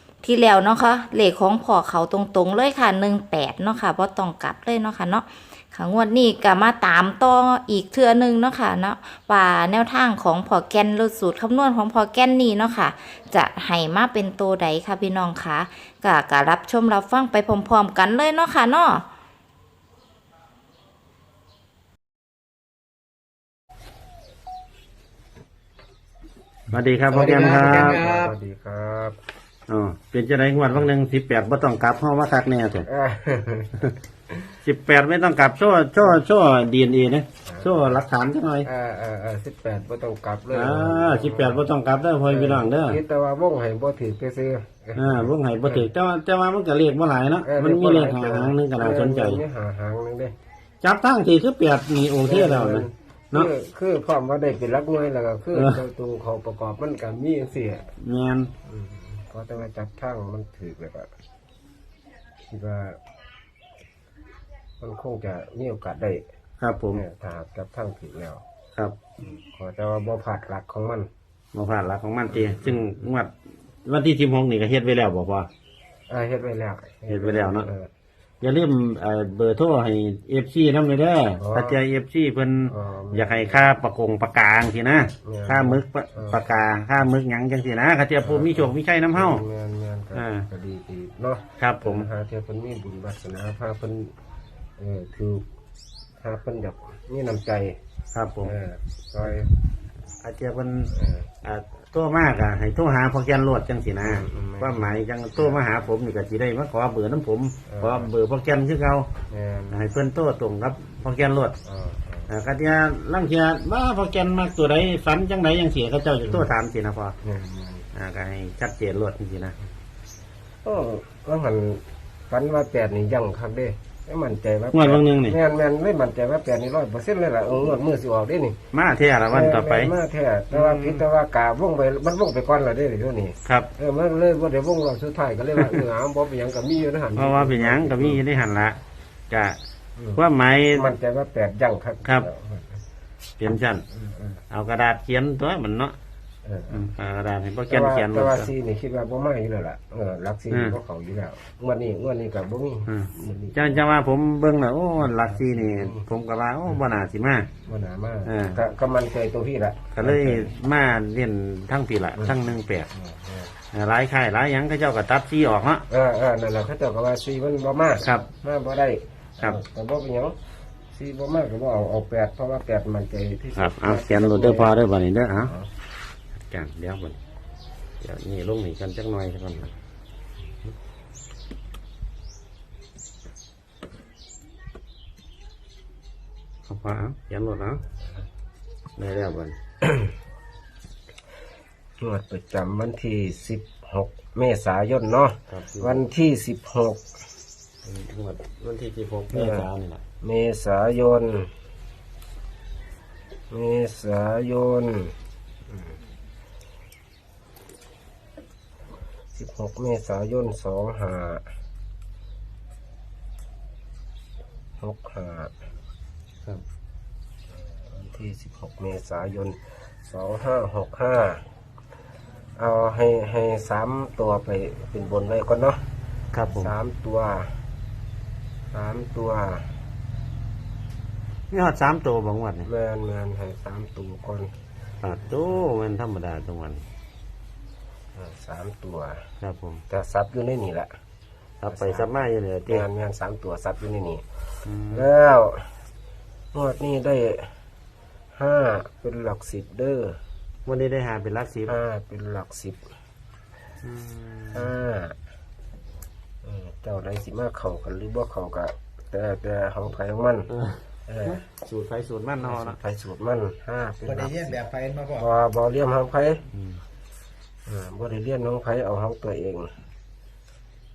ที่แล้วเนาะค่ะเลขของพ่อเขาตรงๆเลยค่ะ18เนาะค่ะบ่ต้องกลับเลยเนาะค่ะเนาะ ค่ะงวดนี้ก็มาตามต่ออีกเทื่อหนึงเนาะค่ะเนาะว่าแนวทางของพ่อแก่นหรือสูตรคำนวณของพ่อแก่นนี่เนาะค่ะ จะให้มาเป็นตัวใดค่ะพี่น้องคะก็กรับชมรับฟังไปพร้อมๆกันเลยเนาะค่ะเนาะสวัสดีครับพ่อแกมครัสวัสดีบครับสวัสดีครับ อ๋อเป็นจะได้งวดวันหนึ่งสิบแปดไม่ต้องกลับเพราะว่าคักแน่เถอะอ่าสิบแปดไม่ต้องกลับโช่ว์โช่ว์โช่ว์ดีเอ็นเอนะโช่ว์หลักฐานจังหน่อยอ่าอ่าอ่าสิบแปดบ่ต้องกลับเลยอ่าสิบแปดไม่ต้องกลับเด้อพ่อพี่น้องเด้อคิดแต่ว่าวงให้บ่ถือไปซื้ออ่าวงไห้บ่ถือแต่ว่าแต่ว่ามันก็เลขบ่หลายเนาะออมันมีเลขหาหางหนึงก็น่าสนใจเออมีหาหางหนึงเด้จับตั้งทีคือแปดนี่โอเคแล้วนะ เนาะคือคือพร้อมว่าได้เป็นรักน้อยแล้วก็คือเออเจ้าตัวเขาประกอบมันก็มีจังซี่ แม่นอืม เพราะแต่ว่าจับทางมันถือแล้วก็คิดว่า มันคงจะมีโอกาสได้ครับผม เนี่ยถ้าหากจับทางถือแล้ว ครับขอแต่ว่าบ่ผาดหลักของมันมาผ่านหลักของมันตีซึ่งงวดวันที่สิบหกนี่ก็เฮ็ดไว้แล้วบ่พ่ออ่าเฮ็ดไว้แล้วเฮ็ดไว้แล้วเนอะออ อย่าลืมเอ่อเบอร์โทรให้เอฟซีนำเลยเด้ออ๋อถ้าเจอเอฟซีเพิ่นอ๋ออยากให้ค่าประกงประกางสินะเนี่ยค่ามึกปะเออ ประกาค่ามึกหยังจังสินะเขาเจะพูมีโชคมีชัยน้ำเฮาแม่นแม่นก็อ่า ก็ดีดีเนาะครับผม หาเทียเพิ่นมีบุญวาสนาพาเพิ่นเออคือถ้าเพิ่นอยากมีน้ำใจครับผมเออซอยอาจจะเป็นเออ อ่า ตัวมากอะให้โทรหาพอแกนโลดจังสินะอืมความหมายจังโทรมาหาผมนี่ก็สิได้มาขอเบอร์น้ำผมเออ ขอเบอร์พอแกนคือเก่าแม่นให้เพิ่นโทรตรงครับพอแกนโลดเออเอออ่าก็จะลังเทียว่าพอแกนมากตัวใดฝันจังไดจังสิเขาเจ้าจะโทรถามสินะพอแม่นแม่นอ่าก็ให้ชัดเจนโลดจังสินะ โอ้ว่าหันฝันว่าแปดนี่ยังครับเด้ ไม่มั่นใจว่างวดวันหนึงนี่ แม่นแม่นไม่มั่นใจว่าแปดนี่ร้อยเปอร์เซ็นต์เลยล่ะเอองวดมือสิออกเด้นี่มาเท่าละวันต่อไป แม่นมาแท้แต่ว่าพิดแต่ว่ากาวงไปมันวงไปก่อนและเด้นี่เดี๋ยวนี้ครับ เออมันเลยบ่ได้วงรอบสุดท้ายก็เลยว่าเออเอาบ่เป็นหยังก็มีอยู่นะหันเพราะว่าเป็นหยังก็มีได้หันละกะอืมความหมาย มันใจว่าแปดยังครับครับ เปลี่ยนชั้นเออเออเอากระดาษเขียนตัวมันเนาะ เออเออือมเอากระดาษให้พวกแกแต่นว่าเขียนแต่ว่าไว้ซีนี่คิดว่าบ่มาอยู่แล้วล่ะเออหลักซีอืมบ่เข้าอยู่แล้วงวดนี้งวดนี้ก็บ่มีอืมงวดนี้จะจะว่าผมเบิ่งแล้วโอ้หลักซีนี่ ผมก็ว่าโอ้บ่น่าสิมา บ่น่ามาเออ ก็ก็มันใจตัวพี่ละก็เลยมาเรียนทั้งปีละทั้งหนึ่งแปดเออหลายค่ายหลายหยังเขาเจ้าก็ตัดซีออกเนาะ เออเออนั่นแหละเขาเจ้าก็ว่าซีมันบ่มาครับมาบ่ได้ครับ เออก็บ่เป็นหยังซีบ่มาก็บ่เอาเอาแปดเพราะว่าแปดมันใจที่สุด ครับเอาเขียนโหลดเด้อพอเด้อบัดนี้เด้อเอา กันเดี๋ยวบัดเดี๋ยวนี่ลงนี่กันจักหน่อยสักก่อนนะเอาพอเอาเขียนโหลดเอาได้แล้วบัดงวดประจำวันที่16เมษายนเนาะครับวันที่16งวดวันที่16เมษายนนี่แหละเมษายน เมษายน สิบหกเมษายนสองหาหกหาครับวันที่สิบหกเมษายนสองห้าหกห้าเอาให้ให้สามตัวไปเป็นบนไว้ก่อนเนาะครับผมสามตัวสามตัวมีฮอดสามตัวบางวันนี่แมนแมนให้สามตัวก่อนปาดตู้มันธรรมดาตรงวันอ่า สามตัวครับผมแต่ซับอยู่ในนี่แหละซับไปซับมาอยู่เลยแมเตี้ยนแมนสามตัวซับอยู่ในนี่อืมแล้วงวดนี้ได้ห้าเป็นหลักสิบเด้อวันนี้ได้หาเป็นลักสิบห้าเป็นหลักสิบอืมห้าเออเจ้าใดสิมาเข้ากันหรือบ่เข้ากันแต่แต่ของไผของมันเออเออสูตรไฟสูตรมันเนอนะไผสูตรมันห้าเป็นบ่หได้ลักเรียนแบบไฟมาบอกบ่บ่เลี้ยมของไผ อืมอ่าบ่ได้เลี้ยนของไผเอาของตัวเอง